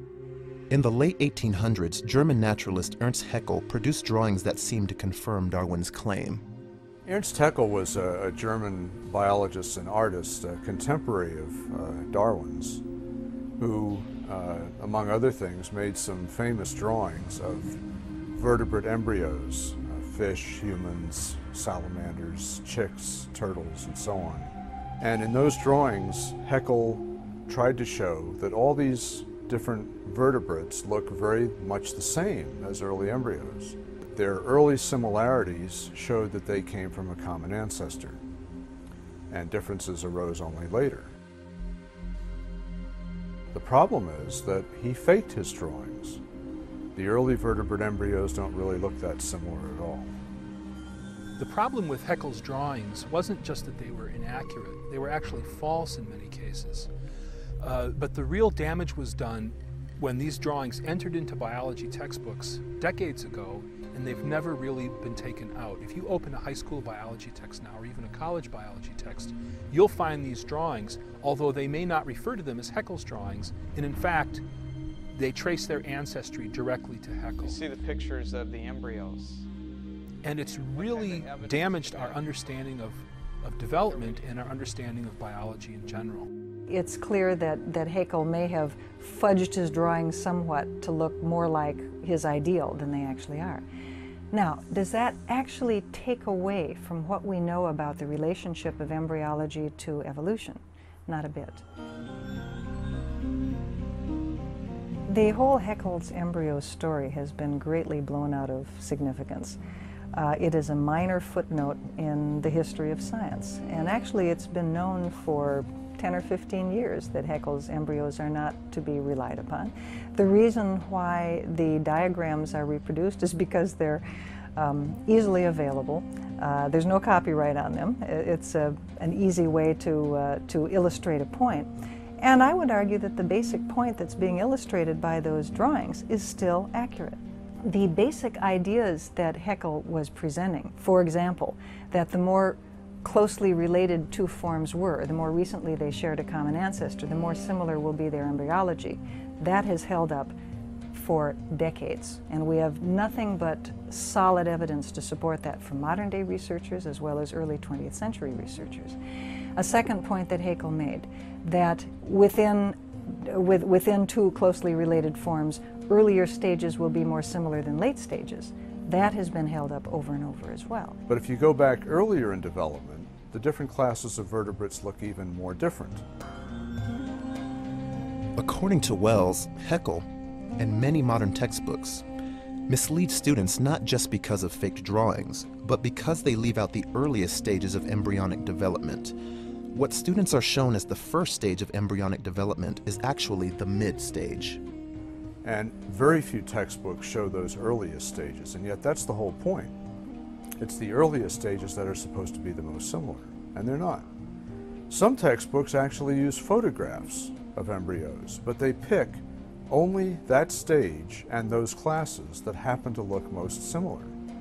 In the late 1800s, German naturalist Ernst Haeckel produced drawings that seemed to confirm Darwin's claim. Ernst Haeckel was a, a German biologist and artist, a contemporary of uh, Darwin's, who, uh, among other things, made some famous drawings of vertebrate embryos, fish, humans, salamanders, chicks, turtles, and so on. And in those drawings, Haeckel tried to show that all these different vertebrates look very much the same as early embryos. Their early similarities showed that they came from a common ancestor, and differences arose only later. The problem is that he faked his drawings. The early vertebrate embryos don't really look that similar at all. The problem with Haeckel's drawings wasn't just that they were inaccurate, they were actually false in many cases. Uh, but the real damage was done when these drawings entered into biology textbooks decades ago and they've never really been taken out. If you open a high school biology text now or even a college biology text, you'll find these drawings, although they may not refer to them as Haeckel's drawings, and in fact, they trace their ancestry directly to Haeckel. You see the pictures of the embryos. And it's really damaged our understanding of, of development and our understanding of biology in general. It's clear that, that Haeckel may have fudged his drawings somewhat to look more like his ideal than they actually are. Now, does that actually take away from what we know about the relationship of embryology to evolution? Not a bit. The whole Haeckel's embryo story has been greatly blown out of significance. Uh, it is a minor footnote in the history of science, and actually it's been known for 10 or 15 years that Haeckel's embryos are not to be relied upon. The reason why the diagrams are reproduced is because they're um, easily available. Uh, there's no copyright on them. It's a, an easy way to, uh, to illustrate a point. And I would argue that the basic point that's being illustrated by those drawings is still accurate. The basic ideas that Haeckel was presenting, for example, that the more closely related two forms were. The more recently they shared a common ancestor, the more similar will be their embryology. That has held up for decades, and we have nothing but solid evidence to support that from modern day researchers as well as early 20th century researchers. A second point that Haeckel made, that within, with, within two closely related forms, earlier stages will be more similar than late stages. That has been held up over and over as well. But if you go back earlier in development, the different classes of vertebrates look even more different. According to Wells, Haeckel, and many modern textbooks, mislead students not just because of faked drawings, but because they leave out the earliest stages of embryonic development. What students are shown as the first stage of embryonic development is actually the mid stage. And very few textbooks show those earliest stages, and yet that's the whole point. It's the earliest stages that are supposed to be the most similar, and they're not. Some textbooks actually use photographs of embryos, but they pick only that stage and those classes that happen to look most similar.